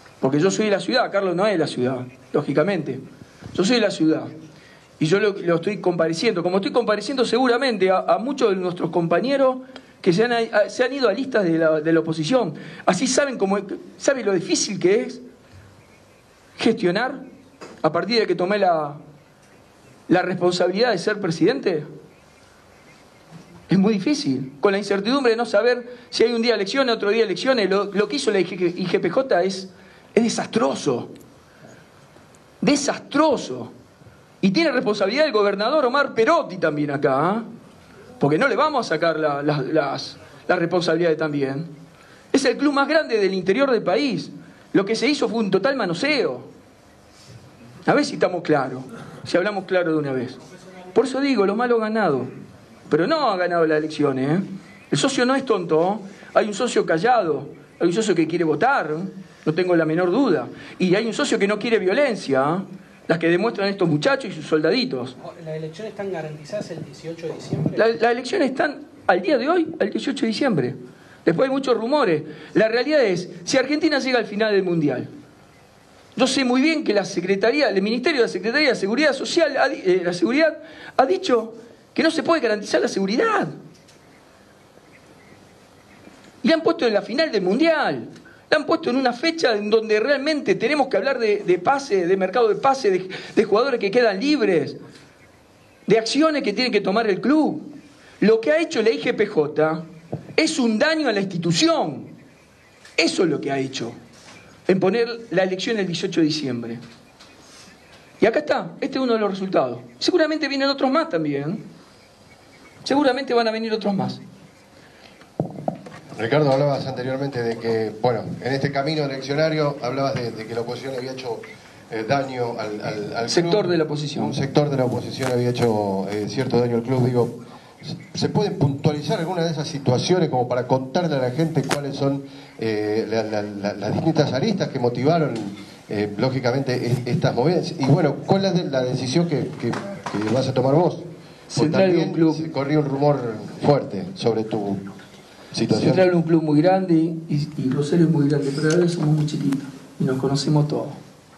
Porque yo soy de la ciudad, Carlos no es de la ciudad, lógicamente. Yo soy de la ciudad. Y yo lo, estoy compareciendo, como estoy compareciendo seguramente a, muchos de nuestros compañeros que se han, se han ido a listas de la, de la, oposición. Así saben, cómo, saben lo difícil que es gestionar a partir de que tomé la, la responsabilidad de ser presidente. Es muy difícil, con la incertidumbre de no saber si hay un día elecciones, otro día elecciones. Lo, que hizo la IGPJ es, es desastroso. Desastroso. Y tiene responsabilidad el gobernador Omar Perotti también acá, ¿ah? porque no le vamos a sacar las, las responsabilidades también. Es el club más grande del interior del país. Lo que se hizo fue un total manoseo. A ver si estamos claros, si hablamos claro de una vez. Por eso digo, lo malo ganado. Pero no ha ganado las elecciones. ¿eh? El socio no es tonto. Hay un socio callado. Hay un socio que quiere votar. No tengo la menor duda. Y hay un socio que no quiere violencia. Las que demuestran estos muchachos y sus soldaditos. ¿Las elecciones están garantizadas el 18 de diciembre? las elecciones están al día de hoy, al 18 de diciembre. Después hay muchos rumores. La realidad es, si Argentina llega al final del Mundial, yo sé muy bien que la Secretaría, el Ministerio de la Secretaría de Seguridad Social, eh, la Seguridad, ha dicho que no se puede garantizar la seguridad. Y la han puesto en la final del Mundial. La han puesto en una fecha en donde realmente tenemos que hablar de, pase, de mercado de pase, de, de jugadores que quedan libres, de acciones que tiene que tomar el club. Lo que ha hecho la IGPJ es un daño a la institución. Eso es lo que ha hecho en poner la elección el 18 de diciembre. Y acá está, este es uno de los resultados. Seguramente vienen otros más también. Seguramente van a venir otros más. Ricardo, hablabas anteriormente de que, bueno, en este camino eleccionario hablabas de, que la oposición había hecho eh, daño al, sector de la oposición. Un sector de la oposición había hecho eh, cierto daño al club. Digo, ¿se pueden puntualizar algunas de esas situaciones como para contarle a la gente cuáles son eh, las distintas aristas que motivaron, lógicamente, estas movidas? Y bueno, ¿cuál es la decisión que, que vas a tomar vos? Central un club. Corría un rumor fuerte sobre tu situación. Central es un club muy grande y, y Rosario es muy grande, pero a veces somos muy chiquitos y nos conocemos todos.